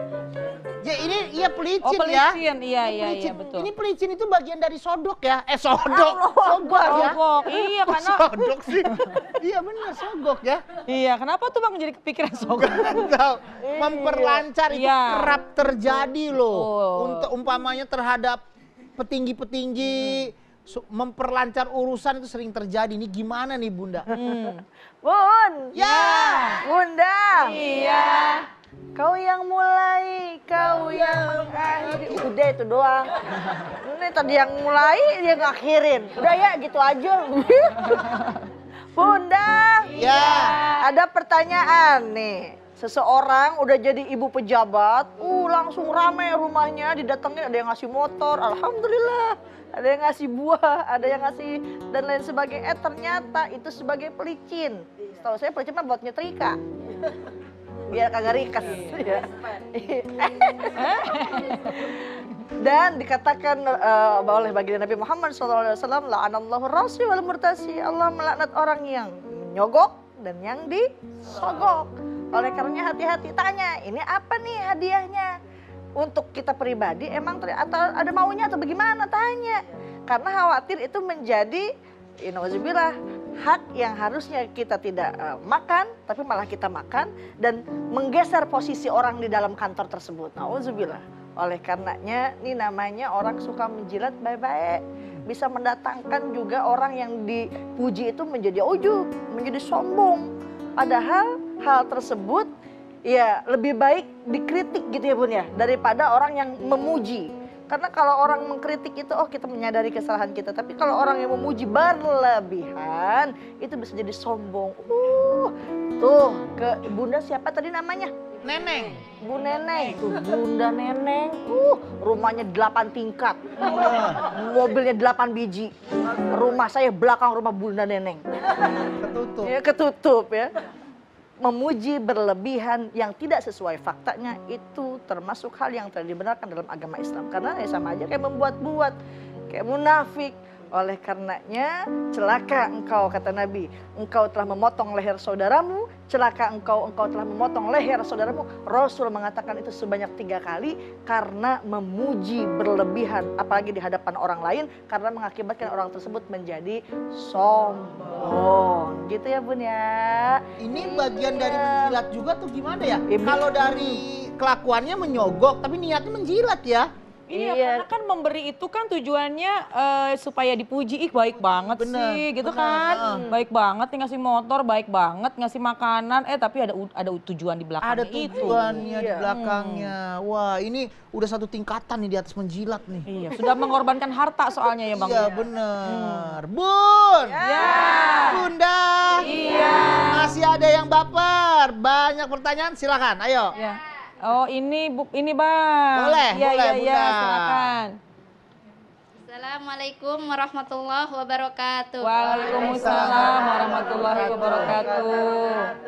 ya ini iya pelicin, Oh, ya. pelicin. Iya, iya, iya, Pelicin. betul. Ini pelicin itu bagian dari sodok ya. Eh sodok. Sogok ya. Sogok. Iya, Kok karena sodok sih. iya bener sogok ya. Iya, kenapa tuh Bang jadi kepikiran sogok? Tahu. Memperlancar itu Iya. kerap terjadi loh. Oh. Untuk umpamanya terhadap petinggi-petinggi memperlancar urusan itu sering terjadi. Ini gimana nih Bunda? Hmm. Bun. Ya. Bunda. Iya. Kau yang mulai, kau yang mengakhiri. Udah itu doang. Ini tadi yang mulai, dia ngakhirin. Udah ya gitu aja. Bunda. Ya. Ada pertanyaan nih. Seseorang udah jadi ibu pejabat, uh langsung rame rumahnya, didatengin ada yang ngasih motor, alhamdulillah. Ada yang ngasih buah, ada yang ngasih dan lain sebagainya. Eh ternyata itu sebagai pelicin. Setahu saya pelicin mah buat nyetrika. Biar kagak rikas. Ya. Dan dikatakan eh, oleh baginda Nabi Muhammad SAW, la'anallahu rasi wal murtasi. Allah melaknat orang yang menyogok dan yang disogok. Oleh karenanya hati-hati tanya, ini apa nih hadiahnya? Untuk kita pribadi emang atau ada maunya atau bagaimana tanya. Karena khawatir itu menjadi Inauzubillah hak yang harusnya kita tidak eh, makan tapi malah kita makan dan menggeser posisi orang di dalam kantor tersebut. Nauzubillah. Oleh karenanya ini namanya orang suka menjilat baik-baik. Bisa mendatangkan juga orang yang dipuji itu menjadi ujub, menjadi sombong. Padahal hal tersebut ya lebih baik dikritik gitu ya Bun ya daripada orang yang memuji. Karena kalau orang mengkritik itu oh kita menyadari kesalahan kita, tapi kalau orang yang memuji berlebihan itu bisa jadi sombong. Uh, tuh ke bunda siapa tadi namanya? Neneng. Bu Neneng, tuh Bunda Neneng, uh rumahnya 8 tingkat, mobilnya 8 biji, rumah saya belakang rumah Bunda Neneng, Ketutup. ya ketutup ya. Memuji berlebihan yang tidak sesuai faktanya itu termasuk hal yang tidak dibenarkan dalam agama Islam karena ya sama aja kayak membuat-buat, kayak munafik. Oleh karenanya celaka engkau kata Nabi, engkau telah memotong leher saudaramu, celaka engkau engkau telah memotong leher saudaramu. Rasul mengatakan itu sebanyak tiga kali karena memuji berlebihan, apalagi di hadapan orang lain karena mengakibatkan orang tersebut menjadi sombong. Gitu ya bun ya. Ini bagian dari menjilat juga tuh gimana ya? Kalau dari kelakuannya menyogok, tapi niatnya menjilat ya. Iya, Iya. karena kan memberi itu kan tujuannya eh, supaya dipuji, ih baik banget Bener, sih, gitu bener, kan. heeh. Baik banget nih ngasih motor, baik banget ngasih makanan, eh tapi ada ada tujuan di belakangnya Ada itu. tujuannya di Iya. belakangnya. Wah, ini udah satu tingkatan nih di atas menjilat nih. Iya, sudah mengorbankan harta soalnya ya Bang. Iya bener. Bun. Ya. Bunda. Iya. Masih ada yang baper. Banyak pertanyaan silakan. Ayo. Ya. Oh ini bu, ini bang. Boleh, Iya, boleh, iya, iya, Bunda. silakan. Assalamualaikum warahmatullahi wabarakatuh. Waalaikumsalam warahmatullahi wabarakatuh.